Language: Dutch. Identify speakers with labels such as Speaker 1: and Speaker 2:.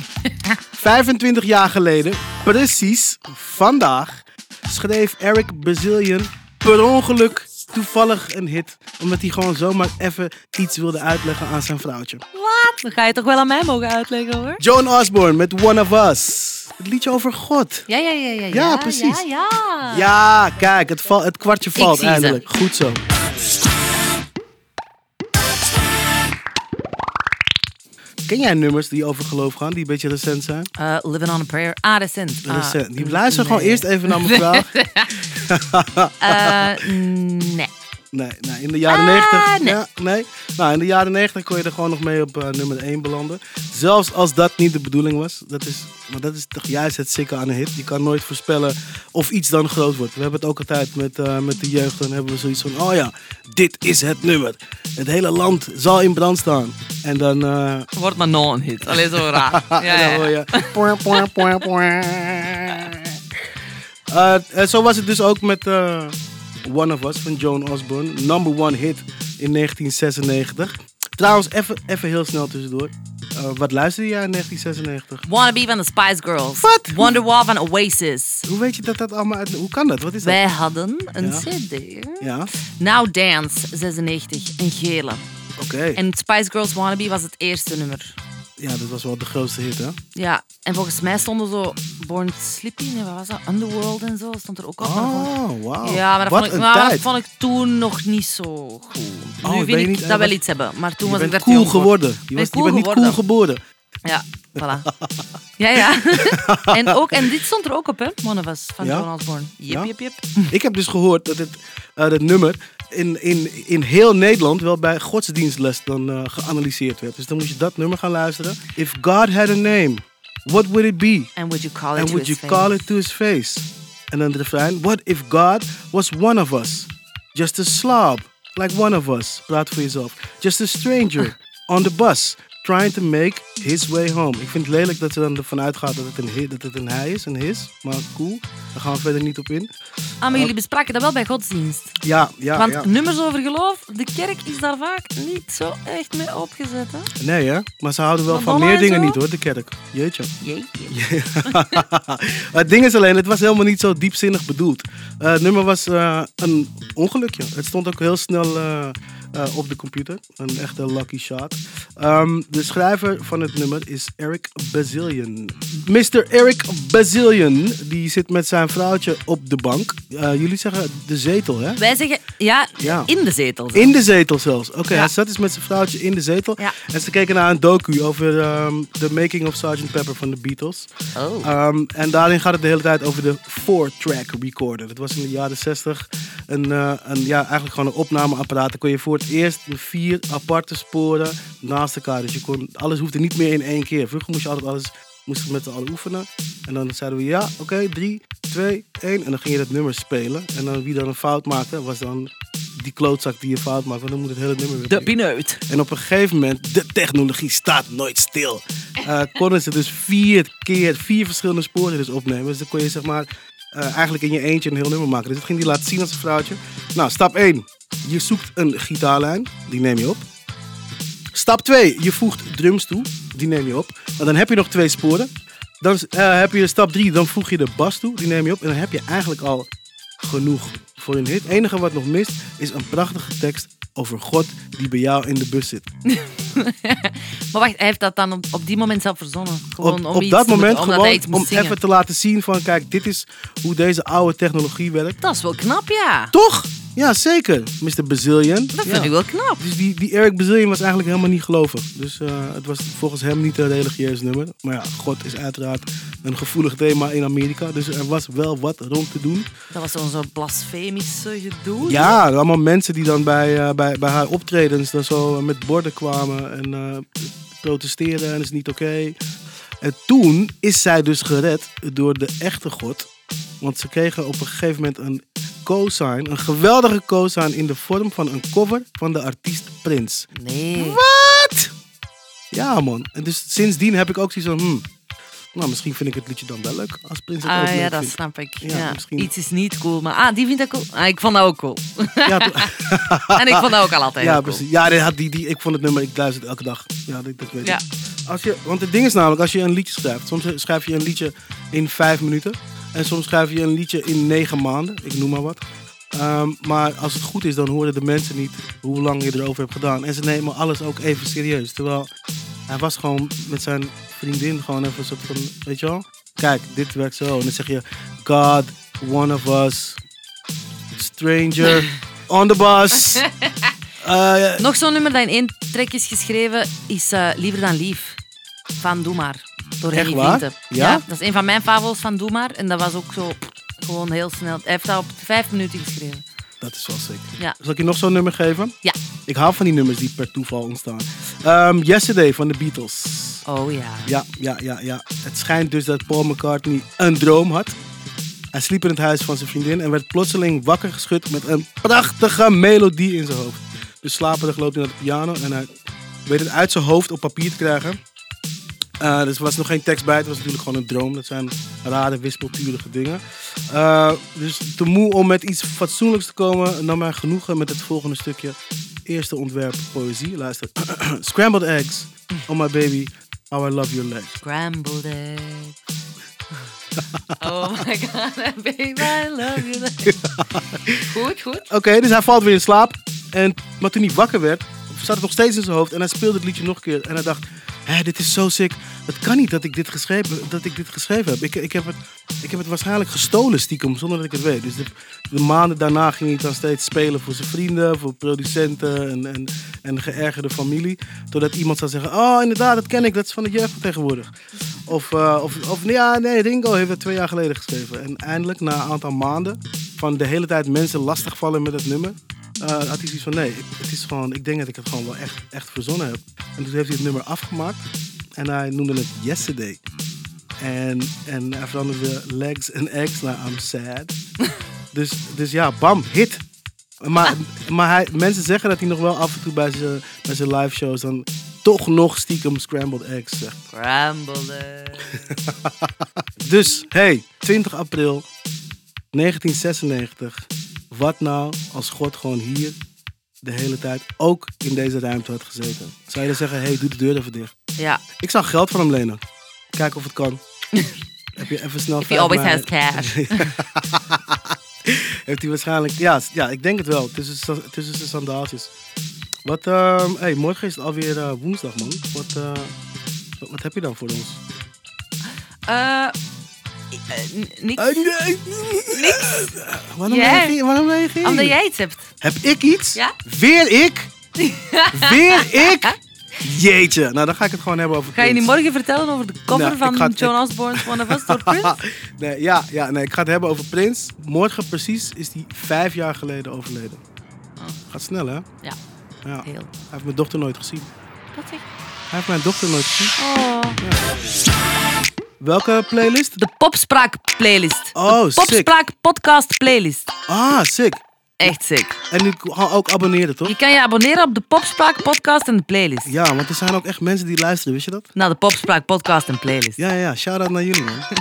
Speaker 1: 25 jaar geleden, precies vandaag, schreef Eric Brazilian per ongeluk toevallig een hit. Omdat hij gewoon zomaar even iets wilde uitleggen aan zijn vrouwtje.
Speaker 2: Wat? Dan ga je toch wel aan mij mogen uitleggen hoor.
Speaker 1: Joan Osborne met One of Us. Het liedje over God.
Speaker 2: Ja, ja, ja, ja. Ja,
Speaker 1: precies.
Speaker 2: Ja, ja.
Speaker 1: Ja, kijk, het, val, het kwartje valt
Speaker 2: Ah. zie ze.
Speaker 1: eindelijk. Goed zo. Ken jij nummers die over geloof gaan, die een beetje recent zijn?
Speaker 2: Eh, living on a Prayer. Ah, dat is in. Ah,
Speaker 1: recent. Die luister
Speaker 2: nee.
Speaker 1: gewoon eerst even naar mijn vraag.
Speaker 2: Eh, nee.
Speaker 1: Nee, nee, in de jaren
Speaker 2: Ah,
Speaker 1: 90.
Speaker 2: nee.
Speaker 1: Ja, nee. Nou, in de jaren 90 kon je er gewoon nog mee op eh, nummer 1 belanden. Zelfs als dat niet de bedoeling was. Dat is, maar dat is toch juist het sikke aan een hit. Je kan nooit voorspellen of iets dan groot wordt. We hebben het ook altijd met, eh, met de jeugd. Dan hebben we zoiets van: oh ja, dit is het nummer. Het hele land zal in brand staan. En dan. eh,
Speaker 2: Wordt maar non hit. Alleen zo raar.
Speaker 1: en dan
Speaker 2: Ja, Ah, ja,
Speaker 1: hoor
Speaker 2: ja.
Speaker 1: je. poer, poer, poer, poer. Eh, en zo was het dus ook met eh, One of Us van Joan Osborne. Number one hit in 1996. Trouwens, even even heel snel tussendoor. Eh, wat luisterde jij in 1996?
Speaker 2: Wannabe van de Spice Girls.
Speaker 1: Wat?
Speaker 2: Wonderwall van Oasis.
Speaker 1: Hoe weet je dat dat allemaal uit... Hoe kan dat? Wat is dat?
Speaker 2: Wij hadden een
Speaker 1: Ja.
Speaker 2: CD.
Speaker 1: Ja, oké.
Speaker 2: Now Dance 96, een gele. En Spice Girls Wannabe was het eerste nummer.
Speaker 1: Ja, dat was wel de grootste hit, hè?
Speaker 2: Ja, en volgens mij stonden zo Born Sleepy, nee, wat was dat? Underworld en zo stond er ook al. maar dat vond ik-
Speaker 1: Oh, wauw.
Speaker 2: Ja, maar, dat
Speaker 1: Wat
Speaker 2: vond, ik,
Speaker 1: een
Speaker 2: maar dat
Speaker 1: tijd.
Speaker 2: vond ik toen nog niet zo goed.
Speaker 1: Oh,
Speaker 2: nu
Speaker 1: ben
Speaker 2: wil
Speaker 1: je
Speaker 2: ik
Speaker 1: niet-
Speaker 2: dat wel
Speaker 1: wat-
Speaker 2: iets hebben, maar toen
Speaker 1: Je
Speaker 2: was ik
Speaker 1: bent
Speaker 2: daar te
Speaker 1: cool
Speaker 2: jong voor.
Speaker 1: geworden. Je,
Speaker 2: Ben
Speaker 1: was,
Speaker 2: cool
Speaker 1: je bent niet cool geworden.
Speaker 2: Ja, voilà. Ja, ja. en, ook, en dit stond er ook op, hè? One of Us, van
Speaker 1: Ja?
Speaker 2: John Osborne. Jip,
Speaker 1: Ja?
Speaker 2: jip, jip.
Speaker 1: Ik heb dus gehoord dat het, eh, dat nummer in, in, in heel Nederland wel bij godsdienstles dan eh, geanalyseerd werd. Dus dan moest je dat nummer gaan luisteren. If God had a name, what would it be?
Speaker 2: And would you call it
Speaker 1: And
Speaker 2: to
Speaker 1: would you
Speaker 2: his
Speaker 1: call
Speaker 2: face?
Speaker 1: it to his face? En dan de refrein. What if God was one of us? Just a slob, like one of us. Praat voor jezelf. Just a stranger on the bus. Trying to make his way home. Ik vind het lelijk dat ze dan ervan uitgaat dat het een, he- dat het een hij is, een his. Maar cool, daar gaan we verder niet op in.
Speaker 2: Ah, maar jullie bespraken dat wel bij godsdienst.
Speaker 1: Ja, ja,
Speaker 2: Want
Speaker 1: Ah, ja.
Speaker 2: nummers over geloof, de kerk is daar vaak niet zo echt mee opgezet. Hè?
Speaker 1: Nee, hè? Maar ze houden wel van
Speaker 2: Madonna
Speaker 1: meer
Speaker 2: en
Speaker 1: dingen
Speaker 2: zo?
Speaker 1: niet, hoor, de kerk. Jeetje.
Speaker 2: Jeetje.
Speaker 1: het ding is alleen, het was helemaal niet zo diepzinnig bedoeld. Eh, het nummer was eh, een ongelukje. Het stond ook heel snel eh, eh, op de computer. Een echte lucky shot. Ehm, de schrijver van het nummer is Eric Bazilian. Mr. Eric Bazilian, die zit met zijn vrouwtje op de bank. Eh, jullie zeggen de zetel, hè?
Speaker 2: Wij zeggen, ja,
Speaker 1: Ja.
Speaker 2: in de zetel.
Speaker 1: In de zetel zelfs. Oké,
Speaker 2: Ja.
Speaker 1: hij zat dus met zijn vrouwtje in de zetel.
Speaker 2: Ja.
Speaker 1: En ze keken naar een docu over ehm, de making of Sgt. Pepper van de Beatles.
Speaker 2: Oh.
Speaker 1: Ehm, en daarin gaat het de hele tijd over de four-track recorder. Dat was in de jaren 60 een, eh, een, ja, eigenlijk gewoon een opnameapparaat. Dan kon je voor het eerst vier aparte sporen naast elkaar. Dus je kon, alles hoefde niet meer in één keer. Vroeger moest je altijd alles moesten we met z'n allen oefenen. En dan zeiden we ja, oké, drie, twee, één. En dan ging je dat nummer spelen. En dan wie dan een fout maakte, was dan die klootzak die je fout maakte. Want dan moet het hele nummer weer
Speaker 2: De pineut.
Speaker 1: en op een gegeven moment, de technologie staat nooit stil. Eh, konden ze dus vier keer, vier verschillende sporen dus opnemen. Dus dan kon je zeg maar eh, eigenlijk in je eentje een heel nummer maken. Dus dat ging die laten zien als een vrouwtje. Nou, stap 1. Je zoekt een gitaarlijn. Die neem je op. Stap 2. Je voegt drums toe. Die neem je op. Nou, dan heb je nog twee sporen. Dan eh, heb je stap 3. Dan voeg je de bas toe. Die neem je op. En dan heb je eigenlijk al genoeg voor een hit. Het enige wat nog mist is een prachtige tekst over God die bij jou in de bus zit.
Speaker 2: Maar wacht, hij heeft dat dan op, op die moment zelf verzonnen. Gewoon
Speaker 1: op
Speaker 2: om
Speaker 1: op
Speaker 2: iets
Speaker 1: dat
Speaker 2: te
Speaker 1: moment
Speaker 2: moeten- omdat hij
Speaker 1: gewoon
Speaker 2: iets moest
Speaker 1: om
Speaker 2: zingen.
Speaker 1: even te laten zien van kijk, dit is hoe deze oude technologie werkt.
Speaker 2: Dat is wel knap, ja.
Speaker 1: Toch? Ja, zeker. Mr. Bazillion.
Speaker 2: Dat
Speaker 1: Ja.
Speaker 2: vind ik wel knap.
Speaker 1: Dus die, die Eric Bazillion was eigenlijk helemaal niet gelovig. Dus eh, het was volgens hem niet een religieus nummer. Maar ja, God is uiteraard een gevoelig thema in Amerika. Dus er was wel wat rond te doen.
Speaker 2: Dat was zo'n zo'n blasfemisch eh, gedoe.
Speaker 1: Ja, allemaal mensen die dan bij, eh, bij, bij haar optredens dan zo met borden kwamen en eh, protesteren en is niet oké. En toen is zij dus gered door de echte God. Want ze kregen op een gegeven moment een cosign, een geweldige cosign in de vorm van een cover van de artiest Prins.
Speaker 2: Nee.
Speaker 1: Wat? Ja man, en dus sindsdien heb ik ook zoiets van, hmm, Nou, misschien vind ik het liedje dan wel leuk als Prins het ook
Speaker 2: Ah ja,
Speaker 1: leuk
Speaker 2: dat
Speaker 1: vindt.
Speaker 2: snap ik.
Speaker 1: Ja,
Speaker 2: Ja,
Speaker 1: misschien.
Speaker 2: Iets is niet cool, maar ah, die vindt dat cool. Ah, ik vond dat ook cool.
Speaker 1: Ja, pl-
Speaker 2: en ik vond dat ook al altijd
Speaker 1: ja,
Speaker 2: heel cool.
Speaker 1: precies. Dus Ja, die, had die, die, ik vond het nummer, ik luister het elke dag. Ja, dat, dat weet
Speaker 2: Ja.
Speaker 1: ik. Als je, want het ding is namelijk, als je een liedje schrijft, soms schrijf je een liedje in vijf minuten. En soms schrijf je een liedje in negen maanden, ik noem maar wat. Ehm, maar als het goed is, dan horen de mensen niet hoe lang je erover hebt gedaan. En ze nemen alles ook even serieus. Terwijl hij was gewoon met zijn vriendin gewoon even een soort van, weet je wel? Kijk, dit werkt zo. En dan zeg je, God, one of us, stranger, on the bus. Eh,
Speaker 2: Nog zo'n nummer dat in één track is geschreven is eh, Liever dan Lief. Van Doe maar. Door
Speaker 1: Echt
Speaker 2: Henny
Speaker 1: waar?
Speaker 2: Vrienden.
Speaker 1: Ja?
Speaker 2: Dat is een van mijn favorieten van Doe maar. En dat was ook zo pff, gewoon heel snel. Hij heeft dat op vijf minuten geschreven.
Speaker 1: Dat is wel sick.
Speaker 2: Ja.
Speaker 1: Zal ik je nog zo'n nummer geven?
Speaker 2: Ja.
Speaker 1: Ik hou van die nummers die per toeval ontstaan. Ehm, Yesterday van de Beatles.
Speaker 2: Oh ja.
Speaker 1: Ja, ja, ja, ja. Het schijnt dus dat Paul McCartney een droom had. Hij sliep in het huis van zijn vriendin en werd plotseling wakker geschud met een prachtige melodie in zijn hoofd. Dus slaperig loopt hij naar de piano en hij weet het uit zijn hoofd op papier te krijgen. Eh, dus er was nog geen tekst bij, het was natuurlijk gewoon een droom. Dat zijn rare, wispelturige dingen. Eh, dus te moe om met iets fatsoenlijks te komen, nam hij genoegen met het volgende stukje. Eerste ontwerp poëzie, luister. Scrambled eggs, oh my baby, how I love your legs.
Speaker 2: Scrambled egg. Oh my god, baby, I love you. Goed, goed.
Speaker 1: Oké, dus hij valt weer in slaap. En, maar toen hij wakker werd, zat het nog steeds in zijn hoofd. En hij speelde het liedje nog een keer. En hij dacht, hé, dit is zo sick. Het kan niet dat ik dit geschreven, dat ik dit geschreven heb. Ik, ik, heb het, ik heb het waarschijnlijk gestolen stiekem, zonder dat ik het weet. Dus de, de maanden daarna ging hij het dan steeds spelen voor zijn vrienden, voor producenten en, en, en geërgerde familie. Totdat iemand zou zeggen, oh inderdaad, dat ken ik. Dat is van de jeugd van tegenwoordig. Of, eh, of, of nee, ja, nee, Ringo heeft het twee jaar geleden geschreven. En eindelijk, na een aantal maanden, van de hele tijd mensen lastigvallen met het nummer. eh, had hij zoiets van, nee, ik- het is gewoon, ik denk dat ik het gewoon wel echt, echt verzonnen heb. En toen heeft hij het nummer afgemaakt. En hij noemde het Yesterday. En, en hij veranderde legs en eggs naar I'm sad. dus, dus ja, bam, hit. Maar, maar hij, mensen zeggen dat hij nog wel af en toe bij zijn, bij zijn live shows dan toch nog stiekem scrambled eggs zegt.
Speaker 2: Scrambled egg.
Speaker 1: Dus, hey, 20 april 1996. Wat nou als God gewoon hier de hele tijd ook in deze ruimte had gezeten? Zou je dan zeggen, hey, doe de deur even dicht.
Speaker 2: Ja.
Speaker 1: Ik zou geld van hem lenen. Kijken of het kan. Heb je even snel...
Speaker 2: If he
Speaker 1: vijf
Speaker 2: always has
Speaker 1: maanden-
Speaker 2: cash.
Speaker 1: Heeft hij waarschijnlijk... Ja, s- ja, ik denk het wel. Tussen, sa- tussen zijn sandaaltjes. Wat, ehm, hey, morgen is het alweer eh, woensdag, man. Wat, eh, wat, wat heb je dan voor ons?
Speaker 2: Eh, eh, n- niks.
Speaker 1: Eh, Waarom
Speaker 2: Jij.
Speaker 1: reageer je? Waarom reageer je?
Speaker 2: Omdat jij iets hebt.
Speaker 1: Heb ik iets?
Speaker 2: Ja?
Speaker 1: Weer ik? Weer ik? Jeetje. Nou, dan ga ik het gewoon hebben over
Speaker 2: Ga je
Speaker 1: Prince.
Speaker 2: niet morgen vertellen over de cover
Speaker 1: Nou, ik
Speaker 2: van
Speaker 1: ga het-
Speaker 2: John Osborne's One of Us door Prince?
Speaker 1: nee, ja, ja, nee, ik ga het hebben over Prins. Morgen precies is hij vijf jaar geleden overleden. Gaat snel, hè?
Speaker 2: Ja,
Speaker 1: Ja. Hij
Speaker 2: Oh. heel.
Speaker 1: heeft mijn dochter nooit gezien.
Speaker 2: Wat zeg
Speaker 1: Hij heeft mijn dochter nooit gezien.
Speaker 2: Oh.
Speaker 1: Welke playlist?
Speaker 2: De Popspraak playlist.
Speaker 1: Oh,
Speaker 2: de
Speaker 1: sick.
Speaker 2: Popspraak podcast playlist.
Speaker 1: Ah, sick.
Speaker 2: Echt sick.
Speaker 1: En nu kan ook abonneren, toch?
Speaker 2: Je kan je abonneren op de Popspraak podcast en de playlist.
Speaker 1: Ja, want er zijn ook echt mensen die luisteren, wist je dat?
Speaker 2: Nou, de Popspraak podcast en playlist.
Speaker 1: Ja, ja, ja. Shout-out naar jullie, man.